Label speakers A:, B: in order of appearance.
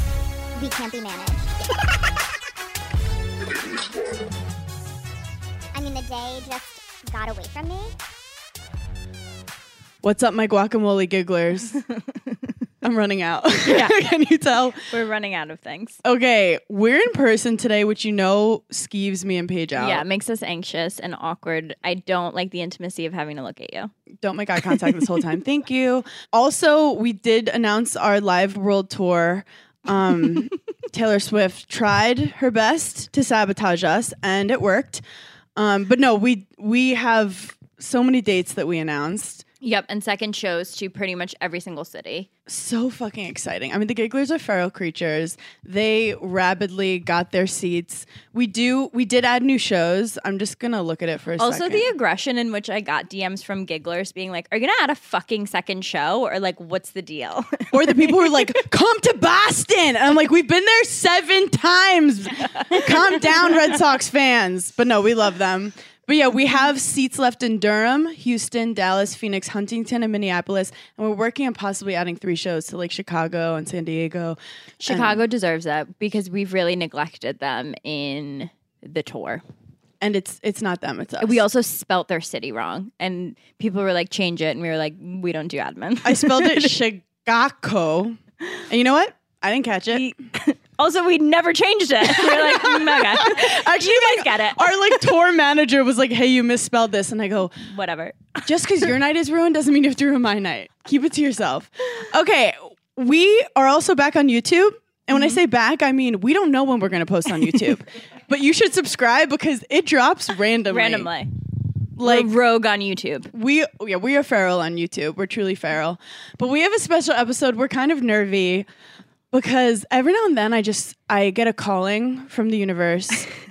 A: We can't be managed. I mean, the day just got away from me.
B: What's up, my guacamole gigglers? I'm running out. Yeah. Can you tell?
C: We're running out of things.
B: Okay, we're in person today, which you know skeeves me and Paige out.
C: Yeah, it makes us anxious and awkward. I don't like the intimacy of having to look at you.
B: Don't make eye contact this whole time. Thank you. Also, we did announce our live world tour. Um, Taylor Swift tried her best to sabotage us, and it worked. Um, but no, we we have so many dates that we announced.
C: Yep, and second shows to pretty much every single city.
B: so fucking exciting. I mean, the gigglers are feral creatures. They rapidly got their seats. We do. We did add new shows. I'm just gonna look at it for a
C: Also,
B: second.
C: the aggression in which I got DMs from gigglers being like, "Are you gonna add a fucking second show?" or like, "What's the deal?"
B: or the people who are like, "Come to Boston," and I'm like, "We've been there seven times. Calm down, Red Sox fans." But no, we love them. But yeah, we have seats left in Durham, Houston, Dallas, Phoenix, Huntington, and Minneapolis, and we're working on possibly adding three shows to like Chicago and San Diego.
C: Chicago deserves that because we've really neglected them in the tour.
B: And it's it's not them, it's us.
C: We also spelt their city wrong, and people were like, "Change it," and we were like, "We don't do admin."
B: I spelled it Chicago. And you know what? I didn't catch it.
C: also, we never changed it. We We're like, mm, okay.
B: Actually,
C: you
B: like,
C: guys get it.
B: Our like tour manager was like, "Hey, you misspelled this," and I go,
C: Whatever.
B: "Just because your night is ruined doesn't mean you have to ruin my night. Keep it to yourself." Okay, we are also back on YouTube. And when I say back, I mean we don't know when we're going to post on YouTube, but you should subscribe because it drops randomly.
C: Randomly,
B: like
C: a rogue on YouTube.
B: we yeah we are feral on YouTube. We're truly feral, but we have a special episode. We're kind of nervy because every now and then I just I get a calling from the universe